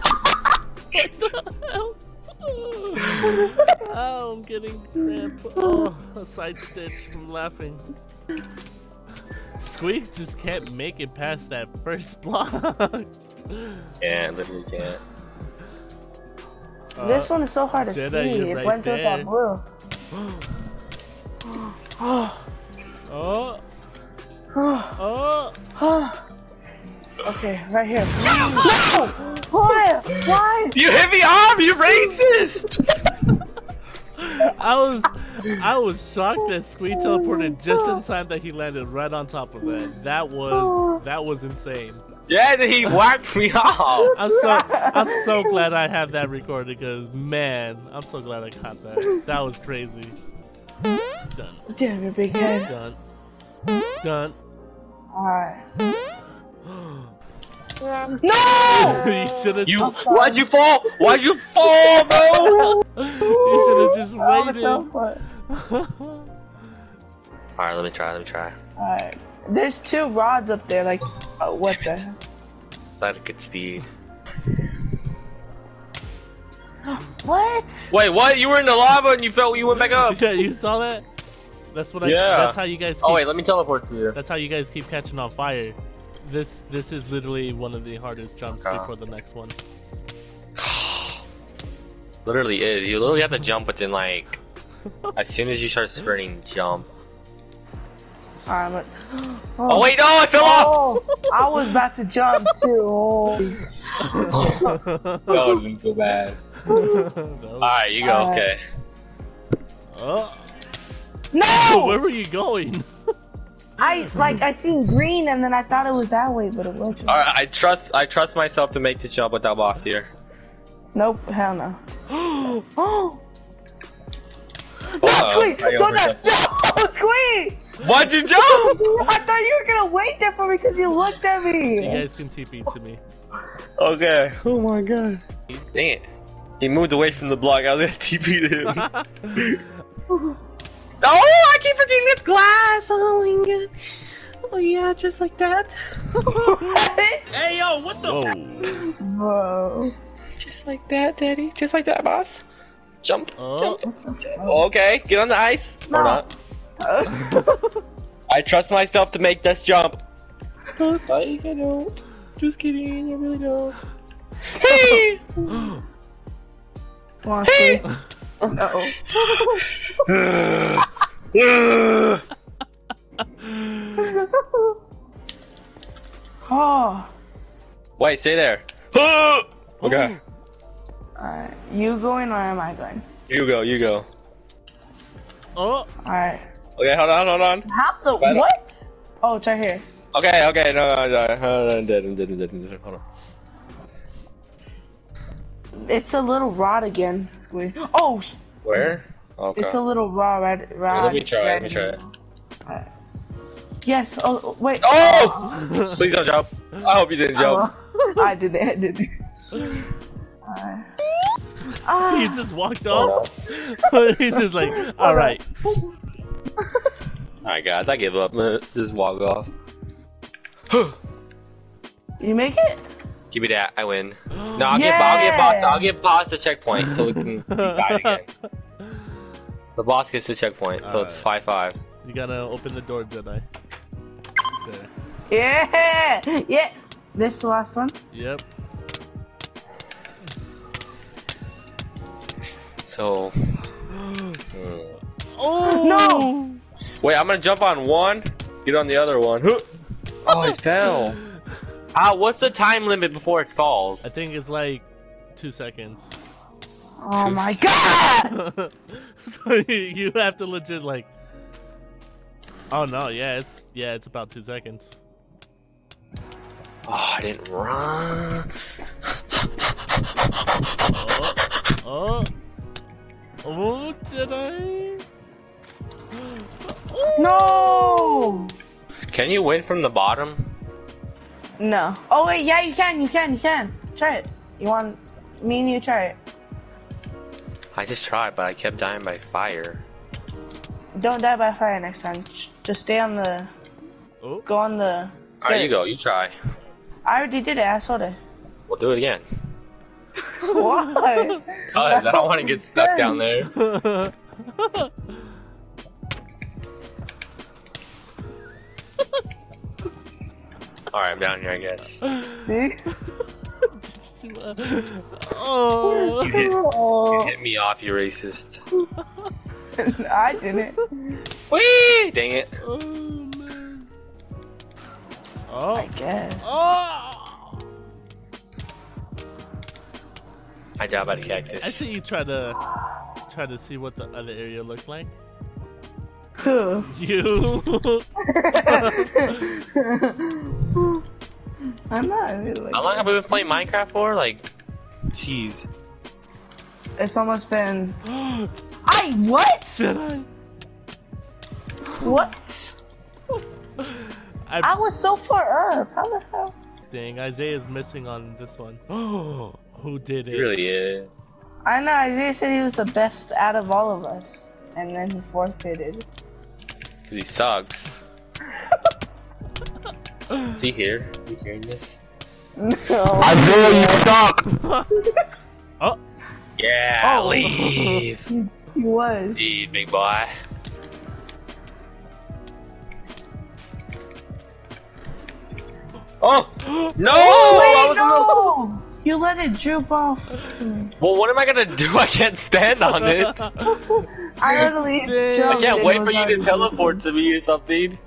the hell? oh, I'm getting cramp. Oh, a side stitch from laughing. Squeak just can't make it past that first block. yeah, I literally can't. this uh, one is so hard to Jedi, see. It right went through there. that blue. oh, oh. Oh. okay, right here. no! Why? Why? You hit me off. You racist. I was, I was shocked that Squeak teleported just in time that he landed right on top of that. That was, that was insane. Yeah, then he whacked me off. I'm so I'm so glad I have that recorded because man, I'm so glad I caught that. That was crazy. Done. Damn your big head. Done. Done. Alright. No! you should have You, why'd you fall? Why'd you fall, bro? you should have just waited. Alright, let me try. Let me try. Alright. There's two rods up there, like, oh, what the hell? At a good speed. What? Wait, what? You were in the lava and you fell. You went back up. yeah, you saw that? That's what I. Yeah. That's how you guys. Oh, keep, Oh wait, let me teleport to you. That's how you guys keep catching on fire. This this is literally one of the hardest jumps Okay. before the next one. Literally is. You literally have to jump within like. As soon as you start sprinting, jump. Alright, but. Oh, oh wait, no! I fell off. Oh, I was about to jump too. Oh. that wasn't so bad. All right, you go. Alright. Okay. oh, No! where were you going? I like I seen green and then I thought it was that way, but it wasn't. All right, I trust. I trust myself to make this jump without boss here. Nope, hell no. Oh, Uh-oh, squeak! I Go overshot. there! Squeak! Why'd you jump? I thought you were gonna wait there for me because you looked at me. You guys can TP to me. Okay. Oh my god. Dang it. He moved away from the block. I was gonna TP to him. oh, I keep forgetting it's glass. Oh my god. Oh yeah, just like that. hey yo, what the? Whoa. Bro. Just like that, daddy. Just like that, boss. Jump. Uh-huh. Oh. Jump. jump. Okay, get on the ice. Or not. I trust myself to make this jump. Like I don't. Just kidding. I really don't. Hey. Come on, Squeak. Uh-oh. Oh. Wait, stay there. okay. Alright. You going or am I going? You go, you go. Oh. Alright. Okay, hold on, hold on. Have the Right up. what? Oh, it's right here. Okay, okay, no, no, no, no, I'm dead, I'm dead, I'm dead, I'm dead. Hold on. It's a little rod again, Squeak. Oh, sh- Where? Okay. it's a little raw red. Here, rod. let me try, let me try it. Alright. Yes. Oh, wait. Oh! Please don't jump. I hope you didn't jump. Oh, I did it. I did it. Alright. Ah, He just walked off. He's just like, all right. Alright, guys, I give up. Just walk off. you make it? Give me that, I win. No, I'll give, I'll give boss, I'll give boss the checkpoint so we can die again. The boss gets the checkpoint, so it's five five. You gotta open the door, Jedi. There. Yeah. Yeah. This the last one. Yep. So, Oh No! wait, I'm gonna jump on one, get on the other one. Oh, he fell. Ah, what's the time limit before it falls? I think it's like two seconds. Oh my god! so you, you have to legit like. Oh no! Yeah, it's yeah, it's about two seconds. Oh, I didn't run. Oh, oh, oh, Jedi! No! Can you win from the bottom? No. Oh wait, yeah, you can, you can, you can. Try it. You want me and you try it? I just tried, but I kept dying by fire. Don't die by fire next time. Just stay on the. Oh, Go on the. Alright, you go. You try. I already did it. I saw it. We'll do it again. Why? Cause I don't want to get stuck down there. Alright, I'm down here, I guess. See? oh, You hit, you Oh, hit me off, you racist. I didn't. Whee! Dang it. oh man. Oh, I guess. oh! I died by the I see you try to try to see what the other area looked like. Who? You. I'm not really like. How long have we been playing Minecraft for? Like, jeez. It's almost been. I what? Jedi. What? I I, was so far up. How the hell? dang, Isaiah's missing on this one. Oh, who did it? It really is. I know Isaiah said he was the best out of all of us, and then he forfeited. Because he sucks. Is he here? Is he hearing this? No. I know you suck! Oh, Yeah, Oh. leave. He, he was. Indeed, big boy. Oh! No! Oh, I Wait, no! You let it droop off. Well, what am I gonna do? I can't stand on it. I literally Dang. jumped. I can't wait for you to teleport to me or something.